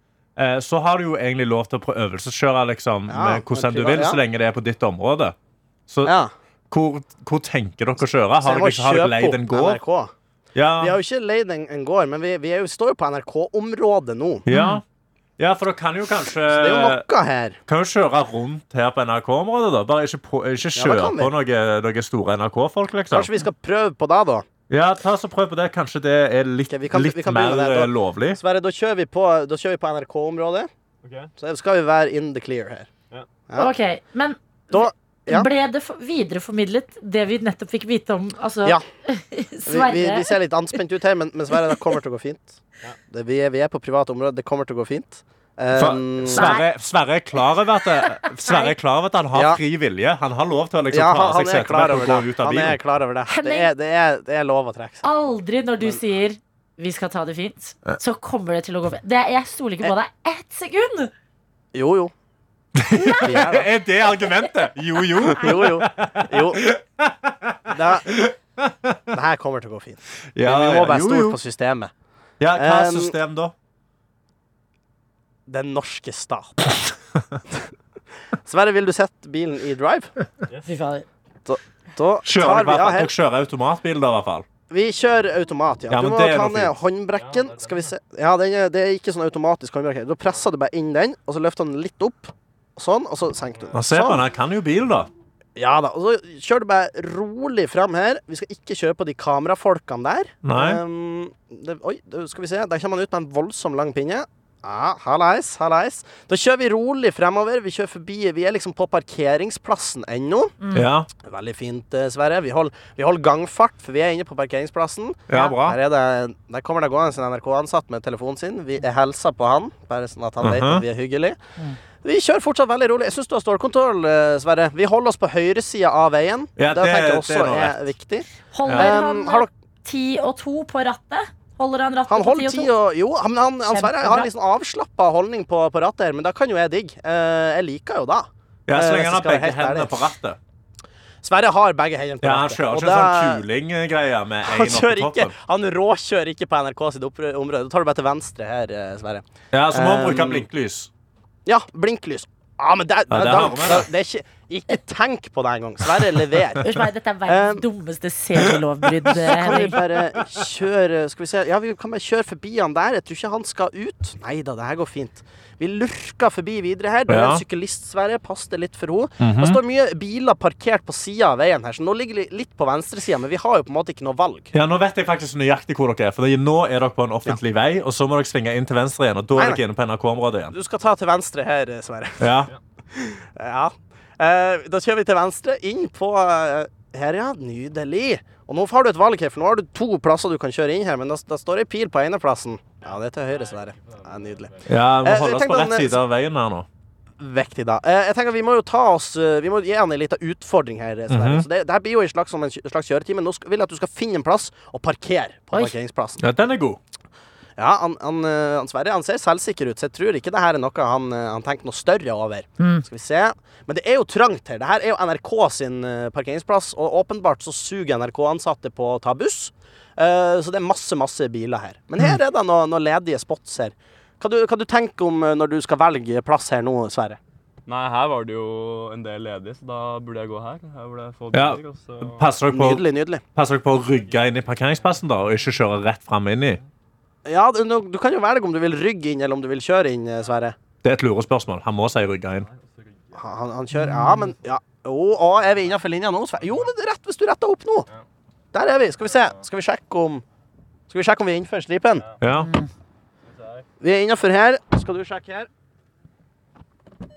eh, Så har du jo egentlig lov til å prøve øvelseskjøre liksom, Ja, med hvordan du men vil, privat- ja. så lenge det er på ditt område. Så Ja. hvor, hvor tenker dere å kjøre? Så Har jeg må dere, ikke- har dere kjøpe leid opp en gård? NRK. Vi har jo ikke leid en, en gård, men vi, vi er jo, står jo på NRK-området nå. Ja. ja, for dere kan jo kanskje Det er jo noe her. Kan jo kjøre rundt her på NRK-området, da. Bare ikke, på, ikke Ja, det kjøre kan vi. på noen noe store NRK-folk, liksom. Kanskje vi skal prøve på det, da. Ja, ta så prøv på det. Kanskje det er litt, Ok, vi kan- vi litt kan mer begynne der, da. eh, lovlig. Sverre, da kjører vi på, da kjører vi på NRK-området. Ok. Så skal vi være in the clear her. Ja. Ok, Men Da ja. ble det for- videreformidlet det vi nettopp fikk vite om altså, Ja. Vi, Sverre? vi, vi ser litt anspent ut her, men, men Sverre, det kommer til å gå fint. Det, vi, er, vi er på privat område, det kommer til å gå fint. For Um, Sverre, Sverre, er klar over at det, Sverre er klar over at han har Ja. fri vilje. Han har lov til å liksom, ja, ta han, av han seg er klar over setebeltet og gå det. ut av Han er bilen. klar over det. Det Henning. er, det er, det er lov å trekke seg. Aldri når du sier vi skal ta det fint, så kommer det til å gå fint. Det, jeg stoler ikke på deg ett sekund! Jo, jo. Vi er det. Er det argumentet? Jo, jo. Jo, jo. jo. Det, det her kommer til å gå fint. Ja, vi må ja, være jo, stort jo. på systemet. Ja, hva er Um, system da? Den norske stat. Sverre, vil du sette bilen i drive? Fy fader. Da Kjører, tar vi av dere her. kjører automatbil, da, i hvert fall. Vi kjører automat, ja. Ja, du men må det er ta noe ned fint. håndbrekken. Skal vi se. Ja, den er, det er ikke sånn automatisk håndbrekk. her. Da presser du bare inn den, og så løfter du den litt opp. Sånn, og så senker du den. Man ser på Sånn. han, han kan jo bil, da. Ja da, og så kjør det bare rolig fram her. Vi skal ikke kjøre på de kamerafolkene der. Nei. Ehm, det, oi, det, skal vi se. Der kommer man ut med en voldsom lang pinne. Ja, Hallais, hallais. Da kjører vi rolig fremover. Vi kjører forbi. Vi er liksom på parkeringsplassen ennå. Ja, Veldig fint, eh, Sverre. Vi holder, vi holder gangfart, for vi er inne på parkeringsplassen. ja bra. Der, er det, der kommer det gående en NRK-ansatt med telefonen sin. Vi jeg hilser på han, bare sånn at han vet Mhm. at vi er hyggelige. Mm. Vi kjører fortsatt veldig rolig. Jeg syns du har stålkontroll, eh, Sverre. Vi holder oss på høyresida av veien. Ja, det, det- tenker jeg det også er noe er, viktig. Holder han Um, har dere, ti og to på rattet? Holder han rattet han på holder ti og ti to? og Jo, han, han, han Sverre har Kjempebra. en liksom avslappa holdning på, på rattet her, men det kan jo jeg digge. Eh, jeg liker jo det. Ja, så Eh, lenge så han har skal jeg begge helt hendene ærlig. på rattet. Sverre har begge hendene på Ja, Han rattet, kjører og ikke sånn det- kulinggreie med én han oppå kjører ikke, toppen. han råkjører ikke på NRK sitt oppr- område. Da tar du bare til venstre her, eh, Sverre. Ja, Så må han bruke Um, blinklys. Ja, blinklys. Ja, men det, Ja, det det, har vi med, det, det er ikke Ikke tenk på det engang. Sverre, lever. Unnskyld meg, dette er verdens Um, dummeste serielovbrudd. eh, Kan vi Henning. bare kjøre Skal vi se Ja, vi kan bare kjøre forbi han der. Jeg tror ikke han skal ut. Nei da, det her går fint. Vi lurker forbi videre her. Det er Ja. Mhm. en syklist, Sverre. Pass deg litt for henne. Det står mye biler parkert på sida av veien her, så nå ligger vi litt på venstresida, men vi har jo på en måte ikke noe valg. Ja, Nå vet jeg faktisk nøyaktig hvor dere er. For Nå er dere på en offentlig vei, og så må dere svinge inn til venstre igjen. Og da Nei, er nei. dere inne på NRK-området igjen. Du skal ta til venstre her, eh, Sverre. Ja, Ja. Eh, da kjører vi til venstre, inn på eh, Her, ja. Nydelig. Og nå har du et valg her, for nå har du to plasser du kan kjøre inn her, men det, det står ei pil på ene plassen. Ja, det er til høyre, Sverre. Ja, nydelig. ja Vi må Eh, holde oss tenk på på rett den- side av veien her nå. Viktig, da. Eh, jeg tenker Vi må jo ta oss eh, Vi må gi han en liten utfordring her. Sverre. Så det, det her blir jo en slags, som en kj- slags kjøretime. Nå skal, vil jeg at du skal finne en plass og parkere på Oi. parkeringsplassen. Ja, Den er god. Ja, han, han, eh, han Sverre han ser selvsikker ut, så jeg tror ikke det her er noe han, eh, han tenker noe større over. Skal vi se. Men det er jo trangt her. Det her er jo NRK sin eh, parkeringsplass, og åpenbart så suger NRK-ansatte på å ta buss. Eh, så det er masse, masse biler her. Men her er det noen noe ledige spots her. Hva du, hva du tenker om eh, når du skal velge plass her nå, Sverre? Nei, her var det jo en del ledige, så da burde jeg gå her. Her burde jeg få Ja. biler, og så Passer dere, på, Nydelig, nydelig. passer dere på å rygge inn i parkeringsplassen da, og ikke kjøre rett fram inn i? Ja, du, nå- du kan jo velge om du vil rygge inn, eller om du vil kjøre inn, eh, Sverre. Det er et lurespørsmål. Han må si rygge inn. Han, han- han kjører Ja, men ja. Jo, å, er vi innafor linja nå? Sve- Jo, men det er rett hvis du retter opp nå. Der er vi. Skal vi se. Skal vi sjekke om Skal vi sjekke om vi er innenfor stripen? Ja. Vi er innafor her. Skal du sjekke her?